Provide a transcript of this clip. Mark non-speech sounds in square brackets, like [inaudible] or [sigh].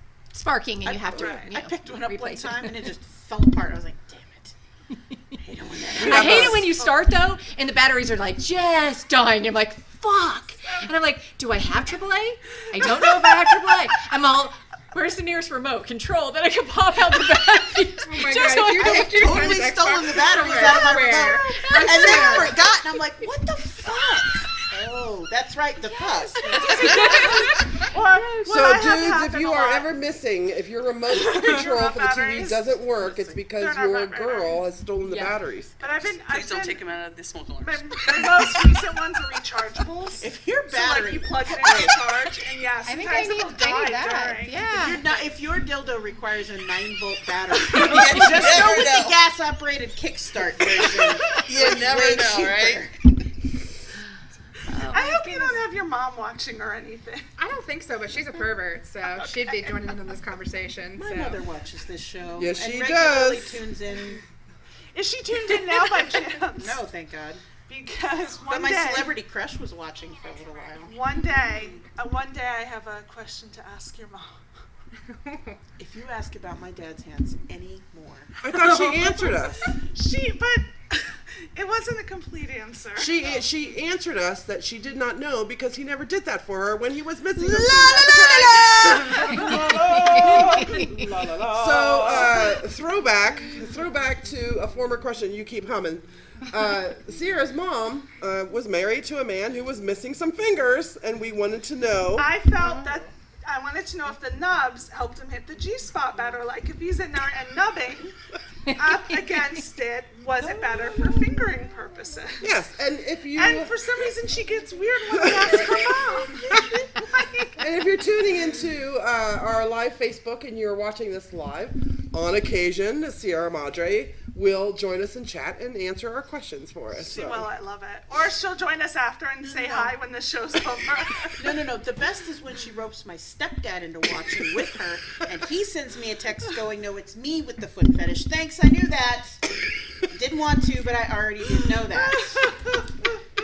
sparking and you have to. Right. You I picked one up one replace it. time and it just [laughs] fell apart. I was like, damn it. [laughs] I hate it when I hate it when you start though, and the batteries are like just dying. I'm like, fuck. And I'm like, do I have AAA? I don't know if I have AAA. I'm all, where's the nearest remote control that I can pop out the [laughs] batteries? Oh my Just God, so you I can- totally stolen the batteries out of my remote. And then I forgot, and I'm like, what the fuck? Oh, that's right, the fuck. [laughs] Or So, what I have dudes, if you are lot- ever missing, if your remote [laughs] control for the TV doesn't work, it's because They're your batteries. girl has stolen the Yeah. batteries. But I've been, Please I've don't been, take them out of [laughs] the smoke alarms. my, my most recent ones are rechargeables. If your so like battery, you plug it in and charge, and yeah, I think sometimes I need, it'll I die need that. during. Yeah. you're not, if your dildo requires a nine volt battery, you just go with know. the gas operated kickstart version. You never know, cheaper. right? I hope you don't have your mom watching or anything. [laughs] I don't think so, but she's a pervert, so she'd be joining in on this conversation. My so. mother watches this show. Yes, she regularly does. tunes in. Is she tuned in now by [laughs] chance? No, thank God. Because one But my day, celebrity crush was watching for a little while. one day, uh, one day, I have a question to ask your mom. If you ask about my dad's hands anymore, I thought she answered us. [laughs] She, but it wasn't a complete answer. She she answered us that she did not know because he never did that for her when he was missing. them. [laughs] So uh, throwback, throwback to a former question. You keep humming. Uh, Sierra's mom uh, was married to a man who was missing some fingers, and we wanted to know. I felt that I wanted to know if the nubs helped him hit the G spot better. Like if he's in there and nubbing up against it, was it better for fingering purposes? Yes, and if you And for some reason, she gets weird when I ask her mom. Like, And if you're tuning into uh, our live Facebook and you're watching this live, on occasion, Sierra Madre will join us in chat and answer our questions for us. she So. will, I love it. Or she'll join us after and say hi when the show's [laughs] over. no, no, no. The best is when she ropes my stepdad into watching with her, and he sends me a text going, "No, it's me with the foot fetish." Thanks, I knew that. Didn't want to, but I already did know that.